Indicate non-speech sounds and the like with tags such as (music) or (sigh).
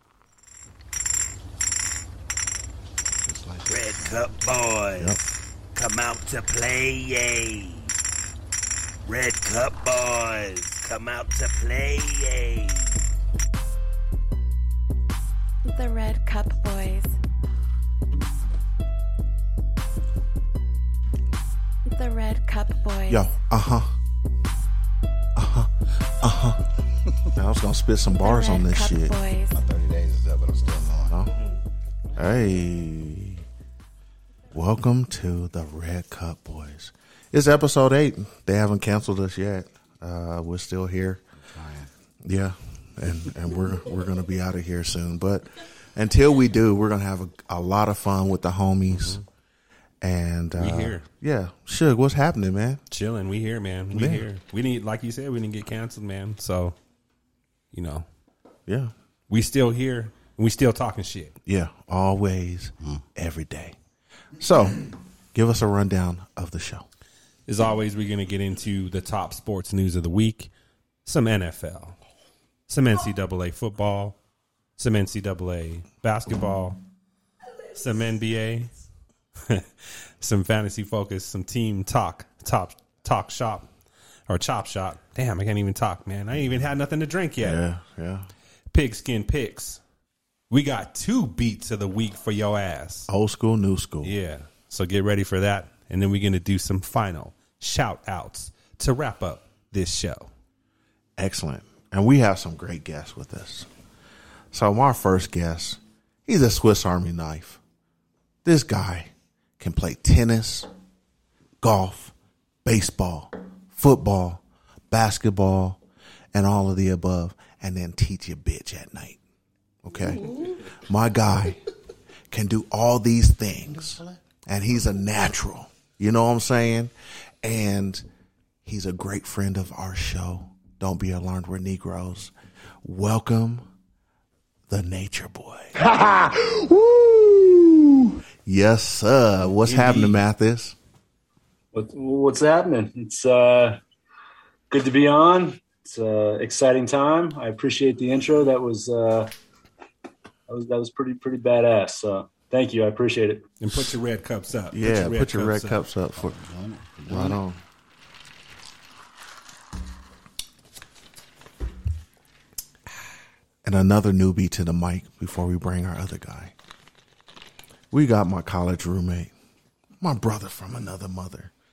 Just like that. Red Cup boys, Yep. come out to play, yay. Red Cup boys, come out to play, yay. The Red Cup Boys. The Red Cup Boys. Yo, uh huh. Uh huh. Uh huh. Uh-huh. (laughs) I was gonna spit some The bars Red on this Cup shit. Boys. My 30 days is up, but I'm still Hey, annoying. welcome to the Red Cup Boys. It's episode eight. They haven't canceled us yet. Uh, we're still here. Yeah, and and we're we're gonna be out of here soon. But until we do, we're gonna have a, a lot of fun with the homies. And uh, here. yeah, Suge, what's happening, man? Chilling. We here, man. We Yeah. here. We need, like you said, we didn't get canceled, man. So, you know, Yeah, we still here. and We still talking shit. yeah, always, Hmm. every day. So, give us a rundown of the show. As always, we're going to get into the top sports news of the week, some NFL, some NCAA football, some NCAA basketball, some NBA, (laughs) some fantasy focus, some team talk, top talk shop, or chop shop. Damn, I can't even talk, man. I ain't even had nothing to drink yet. Yeah, yeah. Pigskin picks. We got two beats of the week for your ass. Old school, new school. Yeah. So get ready for that. And then we're going to do some final shout outs to wrap up this show. Excellent. And we have some great guests with us. So, my first guest, he's a Swiss Army knife. This guy can play tennis, golf, baseball, football, basketball, and all of the above, and then teach your bitch at night. Okay? My guy can do all these things, and he's a natural. You know what I'm saying? And He's a great friend of our show. Don't be alarmed, we're Negroes. Welcome, the Nature Boy. Yes, sir. What's happening, Mathis? What, what's happening? It's uh, good to be on. It's uh, exciting time. I appreciate the intro. That was uh, that was that was pretty pretty badass. So thank you. I appreciate it. And put your red cups up. Yeah, put your red cups up for right on. And another newbie to the mic before we bring our other guy. We got my college roommate, my brother from another mother.